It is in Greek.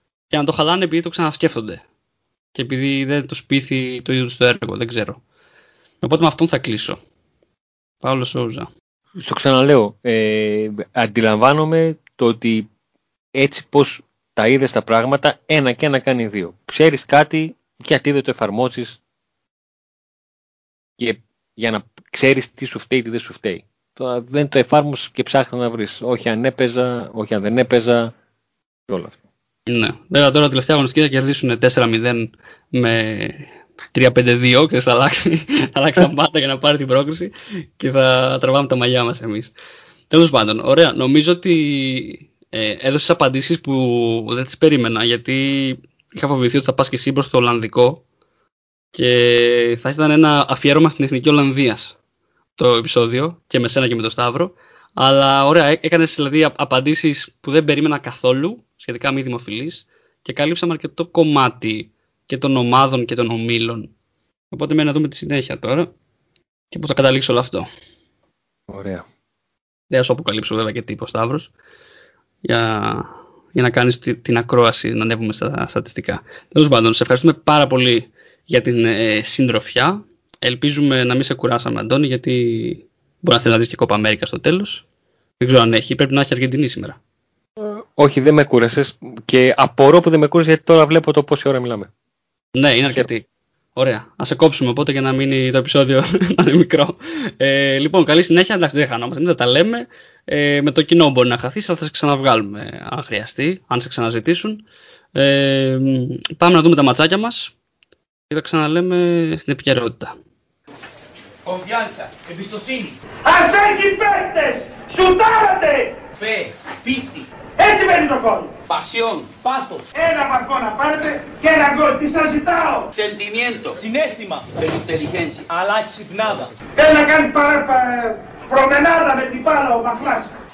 και να το χαλάνε επειδή το ξανασκέφτονται. Και επειδή δεν τους πείθει το ίδιο τους το έργο, δεν ξέρω. Οπότε με αυτόν θα κλείσω. Παύλο Σόουζα. Στο ξαναλέω, ε, αντιλαμβάνομαι το ότι έτσι πως τα είδες τα πράγματα, ένα και ένα κάνει δύο. Ξέρεις κάτι, γιατί δεν το εφαρμόζεις και για να ξέρεις τι σου φταίει, τι δεν σου φταίει. Τώρα δεν το εφάρμοσες και ψάχνεις να βρεις. Όχι αν έπαιζα, όχι αν δεν έπαιζα και όλα αυτά. Ναι. Βέβαια τώρα τελευταία αγωνιστική θα κερδίσουν 4-0 με 3-5-2 και θα αλλάξει, θα αλλάξει τα πάντα για να πάρει την πρόκριση και θα τραβάμε τα μαλλιά μας εμείς. Τέλος πάντων, ωραία. Νομίζω ότι ε, έδωσες απαντήσεις που δεν τις περίμενα γιατί είχα φοβηθεί ότι θα πας και εσύ προς το Ολλανδικό και θα ήταν ένα αφιέρωμα στην Εθνική Ολλανδίας το επεισόδιο και με σένα και με τον Σταύρο. Αλλά ωραία, έκανες δηλαδή απαντήσεις που δεν περίμενα καθόλου σχετικά μη δημοφιλείς και καλύψαμε αρκετό κομμάτι και των ομάδων και των ομίλων. Οπότε μένει να δούμε τη συνέχεια τώρα και που θα καταλήξω όλο αυτό. Ωραία. Δεν θα σου αποκαλύψω βέβαια και τύπο Σταύρος για, για να κάνεις την ακρόαση, να ανέβουμε στα στατιστικά. Τέλος πάντων, σε ευχαριστούμε πάρα πολύ για την ε, συντροφιά. Ελπίζουμε να μην σε κουράσαμε, Αντώνη, γιατί μπορεί να θέλεις να δεις και κόπα Αμέρικα στο τέλος. Δεν ξέρω αν έχει. Πρέπει να έχει Αργεντινή σήμερα. Ε, όχι, δεν με κούρασες. Και απορώ που δεν με κούρασες γιατί τώρα βλέπω το πόση ώρα μιλάμε. Ναι, είναι αρκετή. Ωραία. Α σε κόψουμε οπότε για να μείνει το επεισόδιο να είναι μικρό. Ε, λοιπόν, καλή συνέχεια. Εντάξει, δεν χανόμαστε. Μην τα λέμε. Ε, με το κοινό μπορεί να χαθείς, αλλά θα σε ξαναβγάλουμε αν χρειαστεί, αν σε ξαναζητήσουν. Ε, πάμε να δούμε τα ματσάκια μας και θα ξαναλέμε στην επικαιρότητα. Confianza. Εμπιστοσύνη. Ας έχει παίκτες! Σουτάρατε! Fe. Πίστη. Έτσι μένει το γκολ. Pasión. Πάθος. Ένα βαθμό να πάρετε και ένα γκολ. Τι σας ζητάω. Sentimiento. Συνέστημα. Pero inteligencia. Αλλά ξυπνάδα. Θέλει να κάνει παρά, πα- προμενάδα με την μπάλα ο Μαχλάς.